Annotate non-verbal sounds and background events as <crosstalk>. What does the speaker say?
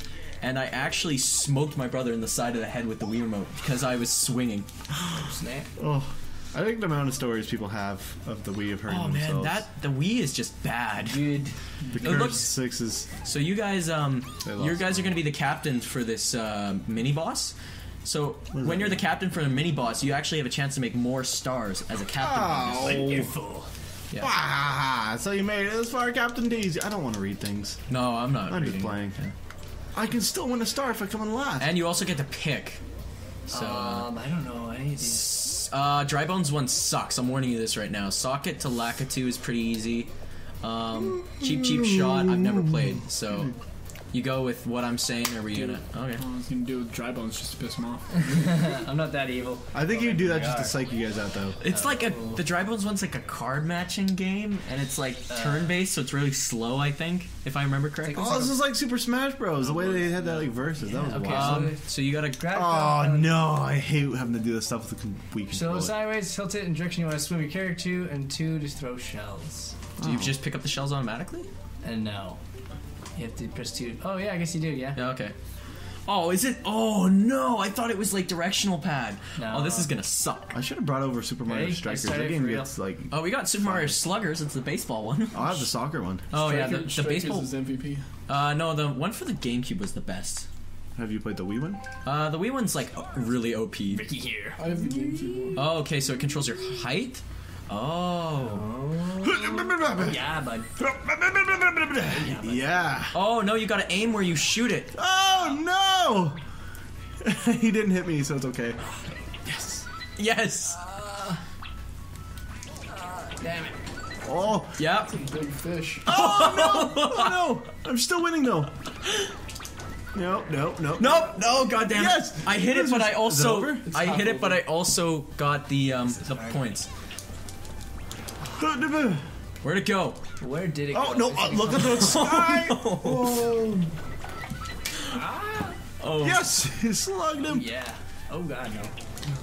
and I actually smoked my brother in the side of the head with the Wii remote because I was swinging. <gasps> Snap. Oh, I think the amount of stories people have of the Wii of hurting Oh man, that the Wii is just bad. Good. the it curse looks- sixes. So you guys, um, They lost you guys are going to be the captains for this uh, mini boss. So when you're the captain for the mini boss, you actually have a chance to make more stars as a captain. Wonderful. Yeah. Ah, so you made it this far, Captain Daisy. I don't want to read things. No, I'm not. I'm just reading it. playing. Yeah. I can still win a star if I come in last. And you also get to pick. So Um, I don't know any of these. Uh, Dry Bones one sucks. I'm warning you this right now. Sock It to Lakitu is pretty easy. Um, Cheep Cheep Shot. I've never played. So you go with what I'm saying, or were you gonna? Okay. All I was gonna do with dry bones just to piss him off. <laughs> I'm not that evil. I think you do that just to are. psych you guys out, though. It's like a the Dry Bones one's like a card matching game, and it's like turn based, so it's really slow. I think, if I remember correctly. Oh, this is like Super Smash Bros. The way they had that like verses, that was Okay, wild. Um, so you gotta Grab Oh uh, no, I hate having to do this stuff with the weak So controller. sideways, tilt it in direction you want to swim your character to, and two, just throw shells. do you just pick up the shells automatically? And no. You have to press two. Oh, yeah, I guess you do, yeah. Yeah. Okay. Oh, is it? Oh no! I thought it was like directional pad. No. Oh, this is gonna suck. I should have brought over Super Mario Ready? Strikers. I started That game for real. gets like. Oh, we got Super Mario Sluggers. It's the baseball one. I'll have the soccer one. Oh yeah, the, Striker- the baseball. is MVP. Uh, no, the one for the GameCube was the best. Have you played the Wii one? Uh, the Wii one's like really OP. Riccy here. I have the GameCube one. Oh, okay, so it controls your height. Oh. Yeah, bud. Yeah. Oh no, you gotta aim where you shoot it. Oh no! <laughs> he didn't hit me, so it's okay. Yes. Yes! Uh damn it. Oh, Yep. Big fish. oh no! Oh no! I'm still winning though. No, no, no. Nope. No. Goddamn. Yes! I hit it, but I also? I hit it, but I also got the um the points. Where'd it go? Where did it go? Oh go? no! Uh, look at the sky! <laughs> Oh. Oh. Yes, <laughs> he slugged him. Yeah. Oh god, no.